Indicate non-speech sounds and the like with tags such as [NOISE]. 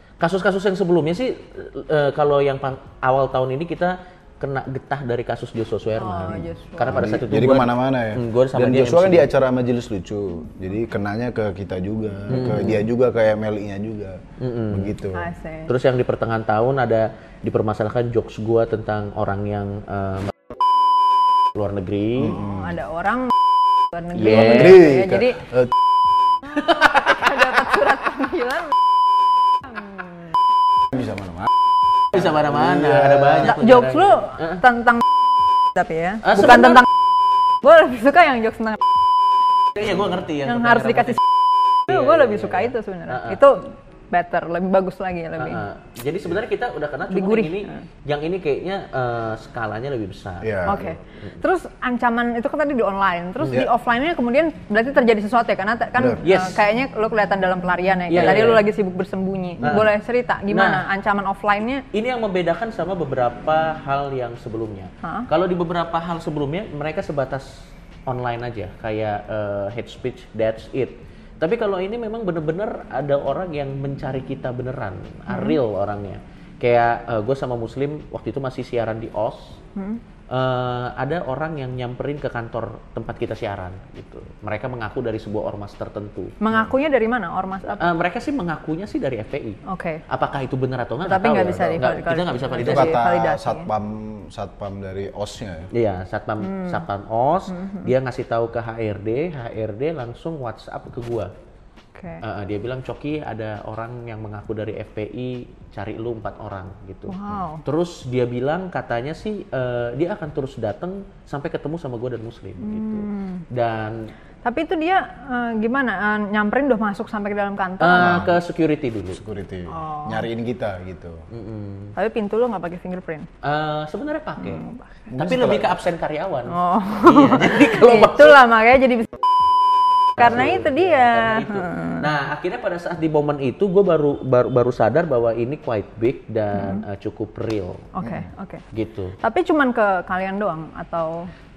kasus-kasus yang sebelumnya sih eh, kalau yang pang- awal tahun ini kita kena getah dari kasus Joshua Suherman. Oh, Joshua. Karena pada saat itu jadi gua- kemana-mana ya. Hmm, Mm, gua sama Dan dia Joshua kan MC. di acara majelis lucu, jadi kenanya ke kita juga, ke Hmm. dia juga, ke MLI-nya juga, begitu. Asik. Iya. Terus yang di pertengahan tahun ada dipermasalahkan jokes gua tentang orang yang eh, luar negeri. Oh, ada orang luar negeri. Luar gitu Negeri, ya. Jadi ke- eh, dapat surat [LAUGHS] kan? panggilan. bisa mana-mana. Bisa mana-mana, Iya. ada banyak. negara jokes lu gitu. tentang [LAUGHS] tapi ya. Ah, Bukan sebentar. tentang [LAUGHS] Gue lebih suka yang jokes tentang Iya, gua ngerti yang yang tentang Iya, harus rambut. dikasih [LAUGHS] itu gue lebih suka itu sebenarnya. Itu better, lebih bagus lagi lebih. Heeh. Jadi sebenarnya kita udah kena cuma Digurih. yang ini yang ini kayaknya eh, skalanya lebih besar. Iya. Oke. Terus ancaman itu kan tadi di online, terus di offline-nya kemudian berarti terjadi sesuatu ya karena te- kan Benar. eh, Yes. kayaknya lu kelihatan dalam pelarian ya. Iya, Kayak tadi iya, lu iya. Nah. lagi sibuk bersembunyi. Boleh cerita gimana ancaman offline-nya? Ini yang membedakan sama beberapa hal yang sebelumnya. Hah? Kalau di beberapa hal sebelumnya mereka sebatas online aja, kayak eh, hate speech, that's it. Tapi kalau ini memang bener-bener ada orang yang mencari kita beneran, real orangnya. Kayak gue sama Muslim waktu itu masih siaran di OS. Eh, ada orang yang nyamperin ke kantor tempat kita siaran gitu. Mereka mengaku dari sebuah ormas tertentu. Mengakunya dari mana? Ormas apa? Eh, mereka sih mengakunya sih dari FPI. Oke. Apakah itu benar atau enggak? Tapi nggak bisa divalidasi. divalidasi. Kita ya. nggak bisa Nggak Itu validasi. Jadi kata validasi. satpam satpam dari osnya ya. Iya, satpam Hmm. satpam os, dia ngasih tahu ke HRD, HRD langsung WhatsApp ke gua. Oke. Eh, eh, dia bilang Coki ada orang yang mengaku dari FPI cari lu empat orang gitu. Wow. Terus dia bilang katanya sih eh, dia akan terus datang sampai ketemu sama gua dan Muslim Hmm. gitu. Dan Tapi itu dia eh, gimana? Eh, nyamperin udah masuk sampai ke dalam eh, kantor. ke security dulu. Security Oh. nyariin kita gitu. Hmm. Tapi pintu lu nggak pakai fingerprint. Eh, sebenarnya pakai, tapi lebih ke absen karyawan. Hmm, Oh. Iya, [LAUGHS] jadi kalau Itulah makanya jadi bisa. Karena itu dia. Nah, Iya. itu. Nah, akhirnya pada saat di momen itu gue baru, baru baru sadar bahwa ini quite big Hmm. dan eh, cukup real Oke, oke. gitu. Tapi cuman ke kalian doang atau